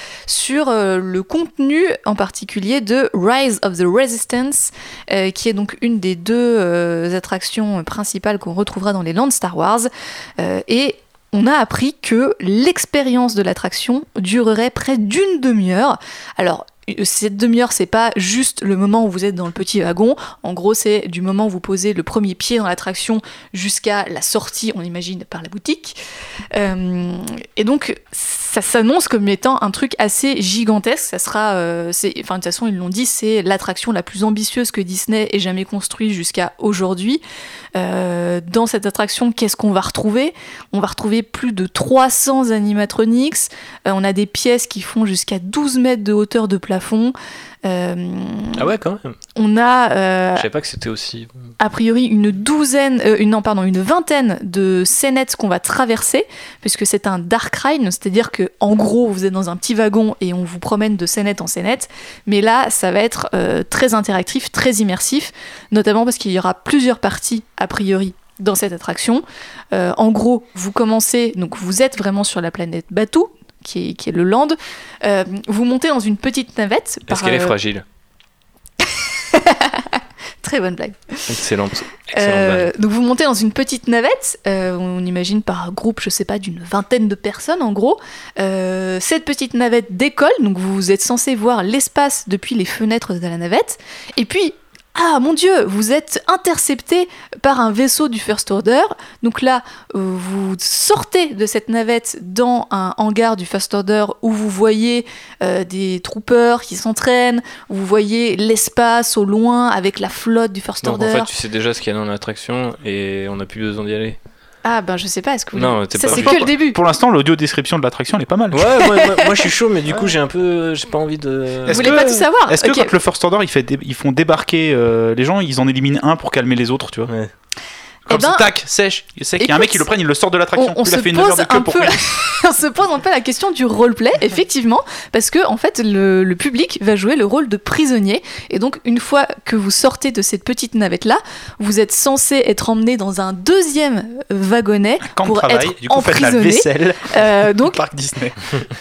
sur le contenu en particulier de Rise of the Resistance, qui est donc une des deux attractions principales qu'on retrouvera dans les lands Star Wars. Et on a appris que l'expérience de l'attraction durerait près d'une demi-heure. Alors, cette demi-heure, c'est pas juste le moment où vous êtes dans le petit wagon. En gros, c'est du moment où vous posez le premier pied dans l'attraction jusqu'à la sortie, on imagine, par la boutique. Euh, et donc, ça s'annonce comme étant un truc assez gigantesque. Ça sera, euh, enfin, de toute façon, ils l'ont dit, c'est l'attraction la plus ambitieuse que Disney ait jamais construite jusqu'à aujourd'hui. Euh, dans cette attraction, qu'est-ce qu'on va retrouver? On va retrouver plus de 300 animatronics. On a des pièces qui font jusqu'à 12 mètres de hauteur de plafond. Euh, Ah ouais, quand même. on a euh, Je savais pas que c'était aussi. a priori une douzaine, euh, une, non, pardon, une vingtaine de scénettes qu'on va traverser, puisque c'est un dark ride, c'est-à-dire que en gros vous êtes dans un petit wagon et on vous promène de scénette en scénette, mais là ça va être très interactif, très immersif, notamment parce qu'il y aura plusieurs parties a priori dans cette attraction. Euh, en gros, vous commencez, donc vous êtes vraiment sur la planète Batuu, qui est, qui est le land. Euh, vous montez dans une petite navette. Est-ce qu'elle est euh, fragile Très bonne blague. Excellente. excellente Euh, donc vous montez dans une petite navette, euh, on imagine par groupe, je sais pas, d'une vingtaine de personnes en gros. Euh, cette petite navette décolle, donc vous êtes censé voir l'espace depuis les fenêtres de la navette. Et puis, ah mon dieu, vous êtes intercepté par un vaisseau du First Order. Donc là, euh, vous sortez de cette navette dans un hangar du First Order où vous voyez euh, des troopers qui s'entraînent, vous voyez l'espace au loin avec la flotte du First Donc Order. en fait, tu sais déjà ce qu'il y a dans l'attraction et on n'a plus besoin d'y aller. Ah ben je sais pas, est-ce que vous... Non, ça pas c'est que le début. Pour l'instant, l'audio description de l'attraction, elle est pas mal. Ouais, moi, moi- moi, je suis chaud, mais du coup j'ai un peu, j'ai pas envie de. Vous Est-ce voulez que- pas tout savoir Est-ce que quand le First Order, il fait dé- ils font débarquer euh, les gens, ils en éliminent un pour calmer les autres, tu vois? Ouais. Comme Eh ben, ça, tac, sèche. Il sait qu'il y a un mec qui le prenne, il le sort de l'attraction. on, se fait une pose un peu, on se pose un peu la question du roleplay, effectivement, parce que en fait le, le public va jouer le rôle de prisonnier, et donc une fois que vous sortez de cette petite navette là, vous êtes censé être emmené dans un deuxième wagonnet de pour travail, être du coup, faites la emprisonné. vaisselle Euh, donc parc Disney.